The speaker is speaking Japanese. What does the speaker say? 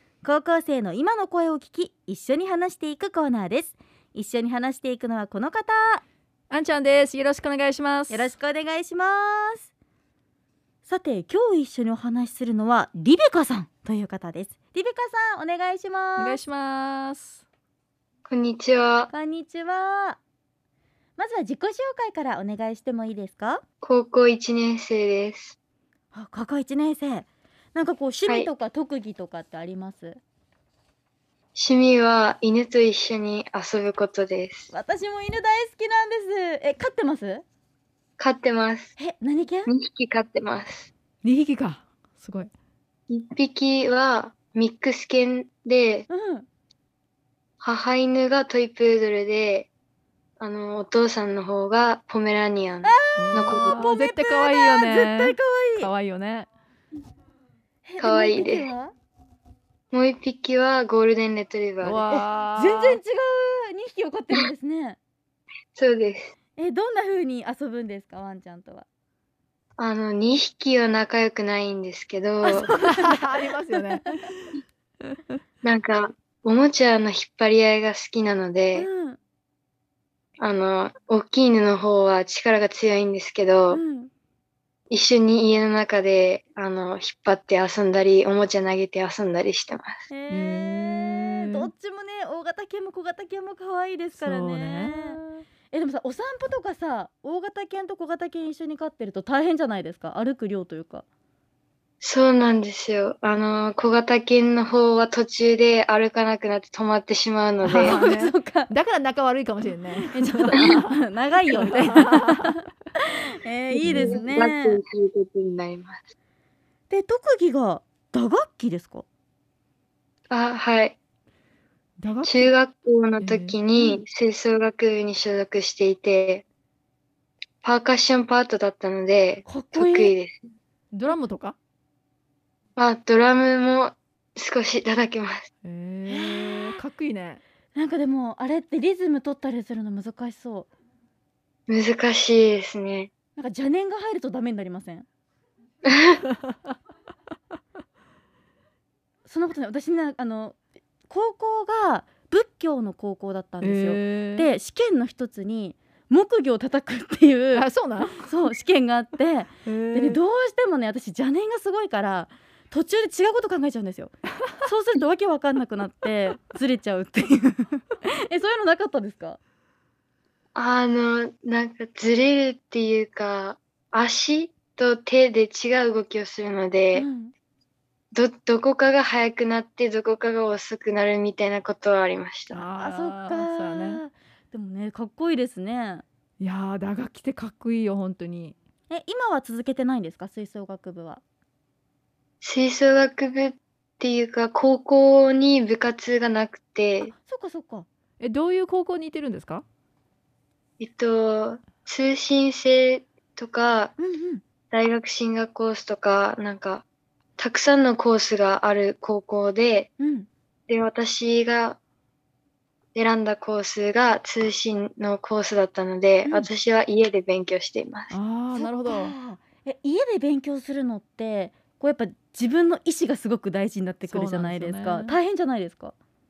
高校生の今の声を聞き一緒に話していくコーナーです一緒に話していくのはこの方あんちゃんです。よろしくお願いします。よろしくお願いしますさて今日一緒にお話しするのはリベカさんという方ですリベカさんお願いしおます願いします。こんにちは。こんにちはまずは自己紹介からお願いしてもいいですか高校1年生です。あ高校一年生なんかこう趣は味いとか特技とかってあります、趣味は犬と一緒に遊ぶことです。私も犬大好きなんですえ飼ってます飼ってます。え何犬2匹飼ってます。二匹か。すごい。 1匹はミックス犬で、うん母犬がトイプードルで、あの、お父さんの方がポメラニアン。あーポメ絶プーだ対可愛いよね。絶対可可愛いよね。愛い可愛いえですもう一匹はもう1匹はゴールデンレトリバーでわー全然違う二匹を飼ってるんですねす。そうです。 えどんな風に遊ぶんですかワンちゃんとはあの、2匹は仲良くないんですけ ど、ありますよね。なんか、おもちゃの引っ張り合いが好きなのうで、んあの、大きい犬の方は力が強いんですけど、うん一緒に家の中で、あの、引っ張って遊んだり、おもちゃ投げて遊んだりしてます。えうーー、んどっちもね大型犬も小型犬も可愛いですからそうねね。えでもさお散歩とかさ大型犬と小型犬一緒に飼ってると大変じゃないですか歩く量というかそうなんですよ。あの、小型犬の方は途中で歩かなくなって止まってしまうので、あーねそうかだから仲悪いかもしれない。えちょっと 長いよみたいな えー、いい ですねバッテンすることになります。で特技が打楽器ですかあ、はい。打楽器中学校の時に吹奏楽部に所属していて、パーカッションパートだったので、かっこ得いい意です。ドラムとか。あ、ドラムも少し叩けます。えー、 かっこいいね。なんかでもあれってリズム取ったりするの難しそう難しいですね。なんか邪念が入るとダメになりま せんそんなことない私ねあの高校が仏教の高校だったんですよ、えー、で試験の一つに木魚を叩くっていうあそうなん。そう試験があってえでねー、どうしてもね私邪念がすごいから途中で違うこと考えちゃうん ですよそうするとわけわかんなくなってずれちゃうっていうえそういうのなかったですかあの、なんかずれるっていうか、足と手で違う動きをするので、うんど、どこかが速くなって、どこかが遅くなるみたいなことはありました。ああそっかそうやね。でもねかっこいいですねいやー打楽器ってかっこいいよ本当に。え今は続けてないんですか吹奏楽部は吹奏楽部っていうか、高校に部活がなくあて、そっかそっかえどういう高校にいてるんですか。えっと、通信制とか、うんうん大学進学コースとか、なんか、たくさんのコースがある高校で、うんで、私が選んだコースが通信のコースだったので、うん私は家で勉強しています。ああなるほど。そっかえ家で勉強するのってこうやっぱ自分の意思がすごく大事になってくるじゃないですそうなかんですよね大変じゃないですか